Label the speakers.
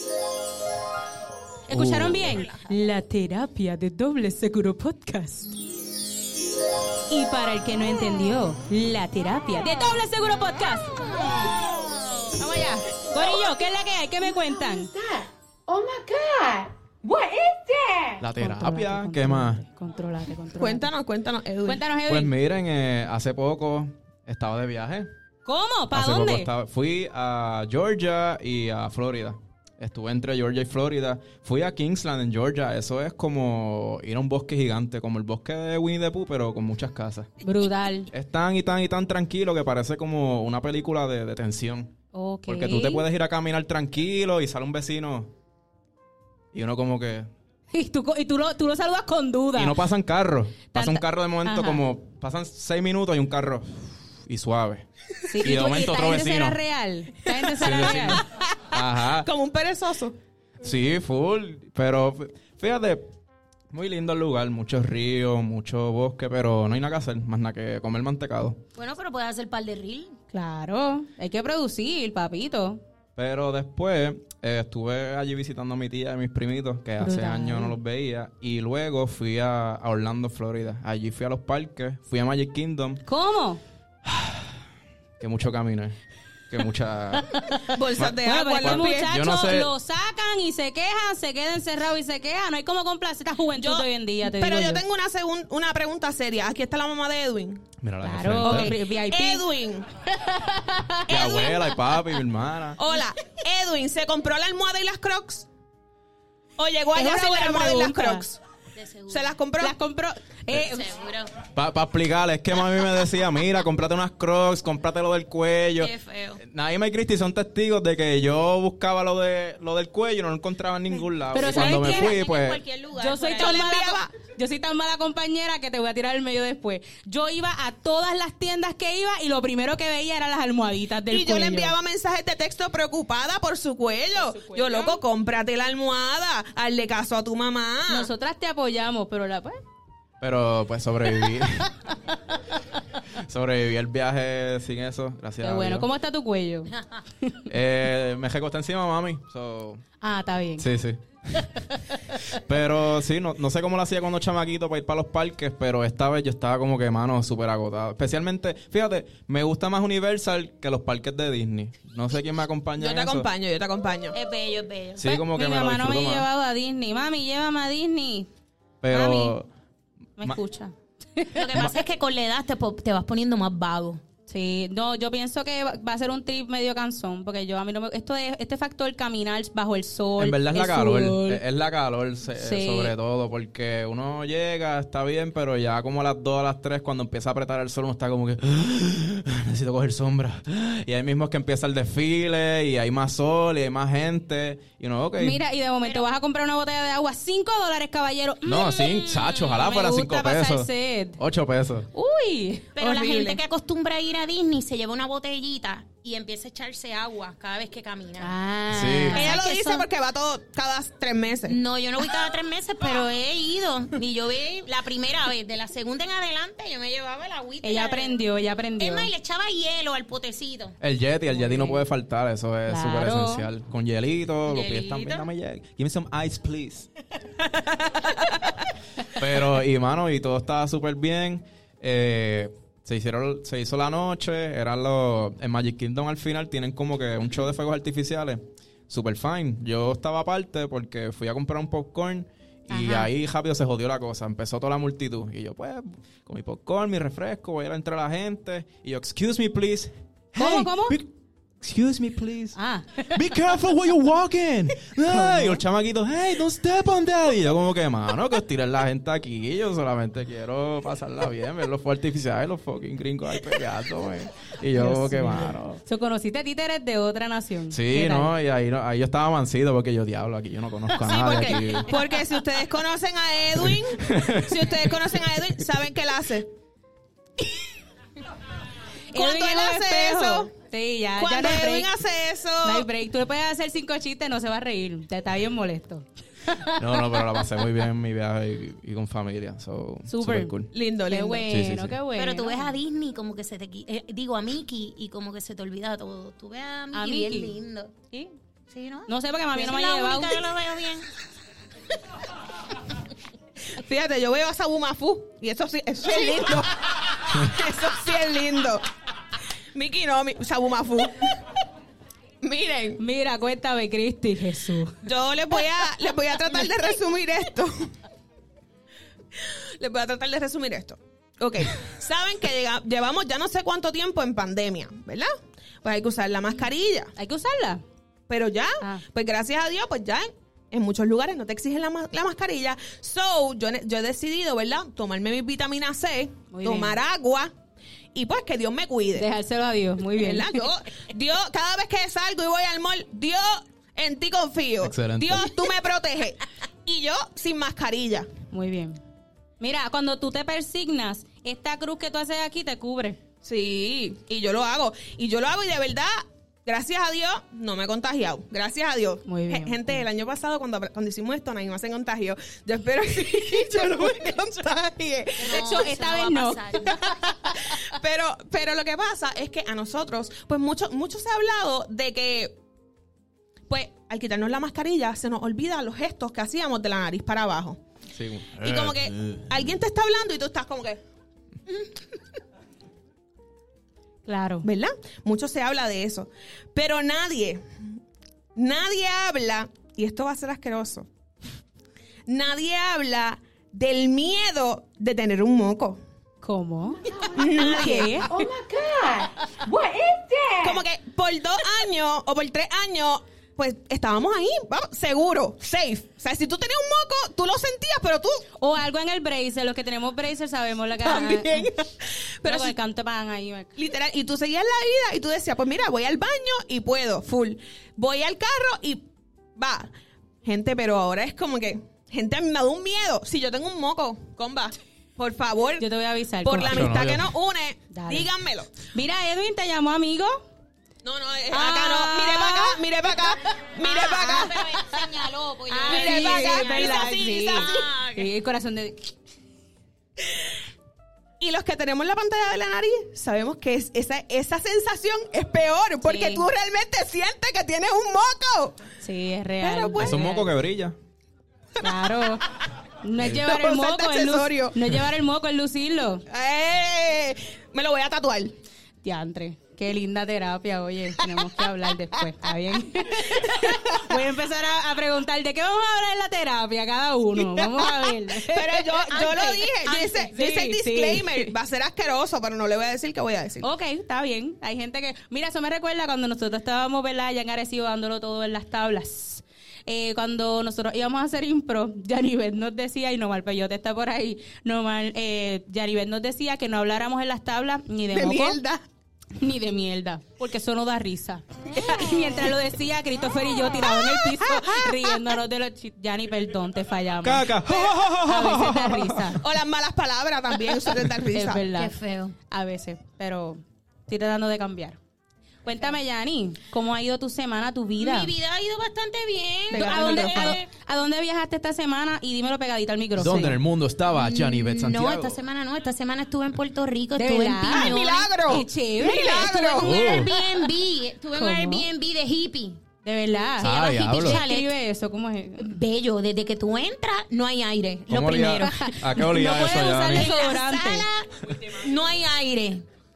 Speaker 1: ¿Escucharon bien? La terapia de doble seguro podcast. Y para el que no entendió, la terapia de doble seguro podcast. Vamos allá. Corillo, ¿qué es la que hay? ¿Qué me cuentan?
Speaker 2: Oh my god! What is that?
Speaker 3: La terapia, Ah, ¿qué más?
Speaker 1: Controlate, controlate.
Speaker 4: Cuéntanos, cuéntanos, Edwin.
Speaker 1: Cuéntanos,
Speaker 3: Pues
Speaker 1: Edwin.
Speaker 3: miren, eh, hace poco estaba de viaje.
Speaker 1: ¿Cómo? ¿Para
Speaker 3: Hace
Speaker 1: dónde?
Speaker 3: poco estaba- fui a Georgia y a Florida. Estuve entre Georgia y Florida. Fui a Kingsland en Georgia. Eso es como ir a un bosque gigante, como el bosque de Winnie the Pooh, pero con muchas casas.
Speaker 1: Brutal.
Speaker 3: Es tan y tan y tan tranquilo que parece como una película de, de tensión.
Speaker 1: Ok.
Speaker 3: Porque tú te puedes ir a caminar tranquilo y sale un vecino. Y uno como que...
Speaker 1: Y tú, co- y tú lo, tú lo saludas con duda.
Speaker 3: Y no pasan carros. Pasa
Speaker 1: Tanta-
Speaker 3: un carro de momento
Speaker 1: Ajá.
Speaker 3: como... Pasan seis minutos y un carro... Y suave.
Speaker 1: Sí,
Speaker 3: y de
Speaker 1: tú-
Speaker 3: momento
Speaker 1: esta
Speaker 3: otro
Speaker 1: gente será
Speaker 3: vecino.
Speaker 1: real. Esta gente
Speaker 3: Sí,
Speaker 1: será
Speaker 3: sí.
Speaker 1: real.
Speaker 3: Ajá.
Speaker 4: Como un perezoso.
Speaker 3: Sí, full. Pero f- fíjate, muy lindo el lugar, muchos ríos, mucho bosque, pero no hay nada que hacer, más nada que comer mantecado.
Speaker 5: Bueno, pero puedes hacer par de reel.
Speaker 1: Claro, hay que producir, papito.
Speaker 3: Pero después eh, estuve allí visitando a mi tía y mis primitos, que hace
Speaker 1: Brutal.
Speaker 3: años no los veía, y luego fui a, a Orlando, Florida. Allí fui a los parques, fui a Magic Kingdom,
Speaker 1: ¿Cómo?
Speaker 3: que mucho caminé, que mucha...
Speaker 4: Bolsas de
Speaker 1: Bueno,
Speaker 4: agua
Speaker 1: pero
Speaker 4: en
Speaker 1: estos
Speaker 4: los pies.
Speaker 3: Yo
Speaker 1: muchachos
Speaker 3: no sé.
Speaker 1: lo sacan y se quejan, se quedan encerrados y se quejan. No hay como complacer esta juventud
Speaker 4: Yo-
Speaker 1: de hoy en día, te
Speaker 4: pero
Speaker 1: digo
Speaker 4: yo, tengo una, segun- una pregunta seria. Aquí está la mamá de Edwin.
Speaker 3: Mira la
Speaker 1: Claro,
Speaker 3: frente.
Speaker 1: ok. VIP.
Speaker 4: Edwin.
Speaker 3: Mi abuela, y papi, mi hermana.
Speaker 4: Hola. Edwin, ¿se compró la almohada y las crocs? ¿O llegó
Speaker 1: Es
Speaker 4: allá
Speaker 1: una
Speaker 4: sin la
Speaker 1: buena
Speaker 4: almohada y las
Speaker 1: pregunta.
Speaker 4: crocs?
Speaker 5: De seguro.
Speaker 4: ¿Se las compró?
Speaker 1: Las compró. eh,
Speaker 5: Seguro.
Speaker 3: Para explicarles, es que mami me decía, mira, cómprate unas crocs, cómprate lo del cuello.
Speaker 5: Qué feo.
Speaker 3: Naima y Cristi son testigos de que yo buscaba lo de lo del cuello y no lo encontraba en ningún lado.
Speaker 1: Pero
Speaker 3: y cuando me
Speaker 1: ¿sabes qué?
Speaker 3: fui,
Speaker 5: En
Speaker 3: pues.
Speaker 5: cualquier lugar,
Speaker 1: yo soy
Speaker 5: por ahí.
Speaker 1: tan mala,
Speaker 4: enviaba-
Speaker 1: yo soy tan mala compañera que te voy a tirar el medio después. Yo iba a todas las tiendas que iba y lo primero que veía eran las almohaditas del
Speaker 4: y yo le
Speaker 1: cuello.
Speaker 4: enviaba mensajes de texto preocupada por su cuello. Yo, loco, cómprate la almohada. Hazle caso a tu mamá.
Speaker 1: Nosotras te apoyamos, pero la pues,
Speaker 3: Pero pues sobreviví. sobreviví el viaje sin eso, gracias
Speaker 1: qué
Speaker 3: a
Speaker 1: bueno,
Speaker 3: Dios.
Speaker 1: ¿cómo está tu cuello?
Speaker 3: Eh, me recosté encima, mami. so,
Speaker 1: Ah, está bien.
Speaker 3: sí, sí. pero sí, no, no sé cómo lo hacía cuando chamaquito para ir para los parques, pero esta vez yo estaba como que, mano, súper agotado. Especialmente, fíjate, me gusta más Universal que los parques de Disney. No sé quién me acompaña
Speaker 4: Yo
Speaker 3: en
Speaker 4: te
Speaker 3: eso.
Speaker 4: acompaño, yo te acompaño.
Speaker 1: Eh,
Speaker 5: Es bello, es bello.
Speaker 3: Sí, como que
Speaker 1: Pues, Mi
Speaker 3: me lo
Speaker 1: mamá no me ha
Speaker 3: disfruto más.
Speaker 1: llevado a Disney. Mami, llévame a Disney.
Speaker 3: Pero
Speaker 1: Me
Speaker 3: Ma-
Speaker 1: escucha.
Speaker 5: Lo que pasa es que con la edad te, po- te vas poniendo más vago.
Speaker 1: Sí, no, yo pienso que va va a ser un trip medio cansón, porque yo a mí no me, esto de, este factor caminar bajo el sol.
Speaker 3: en verdad es la
Speaker 1: el
Speaker 3: calor,
Speaker 1: sudor.
Speaker 3: es es la calor se- eh,
Speaker 1: Sí.
Speaker 3: sobre todo, porque uno llega, está bien, pero ya como a las 2, a las 3, cuando empieza a apretar el sol, uno está como que "Ah, necesito coger sombra. Y ahí mismo es que empieza el desfile y hay más sol y hay más gente. Y uno, ok.
Speaker 1: Mira, y de momento vas a comprar una botella de agua, 5 dólares, caballero.
Speaker 3: no,
Speaker 1: Mm,
Speaker 3: sí, chacho, ojalá
Speaker 1: me
Speaker 3: fuera
Speaker 1: gusta
Speaker 3: 5
Speaker 1: pasar
Speaker 3: pesos.
Speaker 1: sed.
Speaker 3: 8 pesos.
Speaker 1: Uy,
Speaker 5: Pero la
Speaker 4: Horrible.
Speaker 5: gente que acostumbra a ir a Disney se lleva una botellita y empieza a echarse agua cada vez que camina.
Speaker 1: Ah.
Speaker 3: Sí.
Speaker 4: Ella lo
Speaker 5: que
Speaker 4: dice
Speaker 5: son-
Speaker 4: porque va todo cada tres meses.
Speaker 1: Mm,
Speaker 5: No, yo no voy cada tres meses, pero he ido. Y yo vi la primera vez, de la segunda en adelante, yo me llevaba el agüita.
Speaker 1: Ella aprendió, ella aprendió.
Speaker 5: Es más, y le echaba hielo al potecito.
Speaker 3: El Yeti, el Yeti no puede faltar, eso es
Speaker 1: Claro.
Speaker 3: súper esencial. Con hielito, los pies
Speaker 4: Hielito.
Speaker 3: también. Dame hiel. Give me some ice, please. Pero, y mano, y todo estaba súper bien. Eh, se, hicieron, se hizo la noche, eran los... En Magic Kingdom al final tienen como que un show de fuegos artificiales. Super fine. Yo estaba aparte porque fui a comprar un popcorn y ahí rápido se jodió la cosa. Empezó toda la multitud. Y yo, pues, con mi popcorn, mi refresco, voy a ir entre la gente. Y yo, excuse me, please.
Speaker 1: ¿Cómo, cómo?
Speaker 3: be- excuse me, please.
Speaker 1: Ah,
Speaker 3: Be careful where you're walking. Ay, y el chamaquito, hey, don't step on that. Y yo como que, mano, que os tiren la gente aquí. Yo solamente quiero pasarla bien, ver los fuegos artificiales, los fucking gringos ahí peleando, Y yo como que, mano.
Speaker 1: so, conociste a títeres de otra nación.
Speaker 3: Sí,
Speaker 1: ¿Qué tal?
Speaker 3: no, y ahí, no- ahí yo estaba mansito porque yo, diablo, aquí yo no conozco a
Speaker 4: Sí,
Speaker 3: nadie.
Speaker 4: porque,
Speaker 3: Ah, aquí.
Speaker 4: porque si ustedes conocen a Edwin, si ustedes conocen a Edwin, saben que él hace. Cuando
Speaker 1: Edwin
Speaker 4: él
Speaker 1: es un
Speaker 4: hace
Speaker 1: espejo.
Speaker 4: eso,
Speaker 1: Sí, Ah, ya, ya no
Speaker 4: cuando
Speaker 1: hay
Speaker 4: Edwin
Speaker 1: break.
Speaker 4: hace eso,
Speaker 1: No hay break. Tú le puedes hacer cinco chistes, no se va a reír. Te está bien molesto.
Speaker 3: No, no, pero la pasé muy bien en mi viaje y, y con familia. So,
Speaker 1: Súper.
Speaker 3: super cool.
Speaker 4: lindo,
Speaker 1: Qué
Speaker 4: lindo.
Speaker 1: bueno,
Speaker 3: Sí, sí, sí.
Speaker 1: qué bueno.
Speaker 5: Pero tú ves a Disney como que se te... qui- eh, digo, a Mickey y como que se te olvida todo. Tú ves a Mickey,
Speaker 1: ¿A Mickey?
Speaker 5: bien lindo.
Speaker 1: Sí.
Speaker 5: Sí, ¿no?
Speaker 1: No sé, porque mami no
Speaker 5: Esa
Speaker 1: me
Speaker 5: es
Speaker 1: ha
Speaker 5: la
Speaker 1: llevado.
Speaker 5: única que lo veo bien.
Speaker 4: Fíjate, yo veo a Sabumafu y eso sí, eso sí es lindo. eso sí es lindo. Miki no, mi- Sabumafu. Miren,
Speaker 1: Mira, cuéntame, Cristi, Jesús.
Speaker 4: Yo les voy a, les voy a tratar de resumir esto. Les voy a tratar de resumir esto. Ok, saben que llega- llevamos ya no sé cuánto tiempo en pandemia, ¿verdad? Pues hay que usar la mascarilla.
Speaker 1: Hay que usarla.
Speaker 4: Pero ya,
Speaker 1: Ah.
Speaker 4: pues gracias a Dios, pues ya en, en muchos lugares no te exigen la, ma- la mascarilla. So, yo, ne- yo he decidido, ¿verdad? Tomarme mi vitamina C,
Speaker 1: Muy
Speaker 4: tomar agua y pues que Dios me cuide.
Speaker 1: Dejárselo a Dios. Muy bien.
Speaker 4: ¿Verdad? Yo, Dios, cada vez que salgo y voy al mall, Dios, en ti confío.
Speaker 3: Excelente.
Speaker 4: Dios, tú me proteges. Y yo sin mascarilla.
Speaker 1: Muy bien. Mira, cuando tú te persignas, esta cruz que tú haces aquí te cubre.
Speaker 4: Sí, y yo lo hago. Y yo lo hago y de verdad, gracias a Dios, no me he contagiado. Gracias a Dios.
Speaker 1: Muy bien.
Speaker 4: Je- Gente, el año pasado cuando, cuando hicimos esto, nadie más se contagió. Yo espero que yo no me contagie.
Speaker 1: De hecho, esta vez no.
Speaker 4: Pero, pero lo que pasa es que a nosotros, pues mucho, mucho se ha hablado de que, pues, al quitarnos la mascarilla, se nos olvidan los gestos que hacíamos de la nariz para abajo.
Speaker 3: Sí.
Speaker 4: Y como
Speaker 3: Eh,
Speaker 4: que alguien te está hablando y tú estás como que.
Speaker 1: Claro.
Speaker 4: ¿verdad? Mucho se habla de eso. Pero nadie, nadie habla, y esto va a ser asqueroso, nadie habla del miedo de tener un moco.
Speaker 1: ¿Cómo?
Speaker 4: Nadie.
Speaker 2: Oh my God. What is that?
Speaker 4: Como que por dos años o por tres años, pues estábamos ahí, vamos, seguro, safe. O sea, si tú tenías un moco, tú lo sentías, pero tú
Speaker 1: O algo en el bracer. Los que tenemos bracer sabemos la que
Speaker 4: también.
Speaker 1: Pero
Speaker 4: Pero
Speaker 1: con
Speaker 4: si
Speaker 1: el canto van ahí. me-
Speaker 4: Literal, y tú seguías la vida y tú decías, pues mira, voy al baño y puedo, full. Voy al carro y va. Gente, pero ahora es como que, gente, a mí me da un miedo. Si yo tengo un moco, comba, por favor,
Speaker 1: Yo te voy a avisar.
Speaker 4: por
Speaker 1: compa.
Speaker 4: la
Speaker 3: Yo no,
Speaker 4: amistad
Speaker 3: yo
Speaker 4: que
Speaker 3: no.
Speaker 4: nos une,
Speaker 1: Dale.
Speaker 4: díganmelo.
Speaker 1: Mira, Edwin, ¿te llamó amigo?
Speaker 4: No, no, eh,
Speaker 1: Ah.
Speaker 4: acá no, mire para acá, mire para acá, mire para
Speaker 5: Ah,
Speaker 4: acá.
Speaker 5: pero él señaló, pues yo-
Speaker 4: Ah,
Speaker 5: Mire
Speaker 4: sí,
Speaker 5: pa' acá,
Speaker 4: es verdad,
Speaker 5: hizo así,
Speaker 4: sí.
Speaker 5: hizo así. Ah, ok.
Speaker 1: Sí, el corazón de...
Speaker 4: Y los que tenemos la pantalla de la nariz, sabemos que es- esa, esa sensación es peor, porque
Speaker 1: Sí.
Speaker 4: tú realmente sientes que tienes un moco.
Speaker 1: Sí, es real.
Speaker 4: Pero, pues,
Speaker 3: Es un moco que brilla.
Speaker 1: Claro. No es llevar
Speaker 4: No
Speaker 1: el
Speaker 4: puedo usar
Speaker 1: moco,
Speaker 4: este
Speaker 1: es lu-
Speaker 4: accesorio.
Speaker 1: no es llevar el moco, es lucirlo.
Speaker 4: ¡Eh! Me lo voy a tatuar.
Speaker 1: Diantre, qué linda terapia, oye, tenemos que hablar después, ¿está bien? Voy a empezar a, a preguntar de qué vamos a hablar en la terapia cada uno, vamos a ver.
Speaker 4: Pero yo, yo lo
Speaker 1: Antes,
Speaker 4: dije, yo hice,
Speaker 1: antes.
Speaker 4: yo hice el
Speaker 1: Sí, Oh, sí.
Speaker 4: disclaimer. Va a ser asqueroso, pero no le voy a decir qué voy a decir.
Speaker 1: Ok, está bien. Hay gente que. Mira, eso me recuerda cuando nosotros estábamos, ¿verdad? Allá en Arecibo dándolo todo en las tablas. Eh, cuando nosotros íbamos a hacer impro, Yanivet nos decía, y Nomar Peyote está por ahí, Nomar, eh, Yanivet nos decía que no habláramos en las tablas ni de,
Speaker 4: de
Speaker 1: moco,
Speaker 4: mierda.
Speaker 1: ni de mierda, porque eso no da risa. y mientras lo decía, Christopher y yo tirados en el piso, riéndonos de los chistes. Yani, perdón, te fallamos.
Speaker 3: Caca.
Speaker 1: A veces da risa.
Speaker 4: O las malas palabras también, eso te da
Speaker 1: Es
Speaker 4: risa.
Speaker 1: verdad.
Speaker 5: Qué feo.
Speaker 1: A veces, pero estoy tratando de cambiar. Cuéntame, Yani, ¿cómo ha ido tu semana, tu vida?
Speaker 5: Mi vida ha ido bastante bien.
Speaker 4: Pégate
Speaker 5: ¿A
Speaker 1: ¿A
Speaker 4: el
Speaker 5: dónde
Speaker 1: dónde,
Speaker 4: micrófono.
Speaker 5: eh,
Speaker 1: a- a dónde viajaste esta semana? Y dímelo pegadito al micrófono.
Speaker 3: ¿Dónde en el mundo estaba Johnny Bet Santiago?
Speaker 5: No, esta semana no, esta semana estuve en Puerto Rico,
Speaker 1: ¿De
Speaker 5: estuve en
Speaker 1: verdad?
Speaker 5: Piñones.
Speaker 4: ¡Ay, Ah, milagro!
Speaker 1: Qué chévere.
Speaker 5: Estuve en
Speaker 4: ¡Milagro!
Speaker 3: Oh.
Speaker 5: un Airbnb, estuve en un
Speaker 1: ¿Cómo?
Speaker 5: Airbnb de hippie.
Speaker 1: De verdad.
Speaker 5: Se llama
Speaker 3: Ah, diablo.
Speaker 5: Hippie Chalet.
Speaker 1: Escribe eso, ¿cómo es?
Speaker 5: Bello, desde que tú entras no hay aire, lo
Speaker 3: ¿Cómo olía-
Speaker 5: primero.
Speaker 3: ¿A qué olía
Speaker 1: No
Speaker 3: eso,
Speaker 1: puedes usar
Speaker 3: Yanni?
Speaker 1: eso.
Speaker 5: En la
Speaker 1: Desodorante.
Speaker 5: sala no hay aire.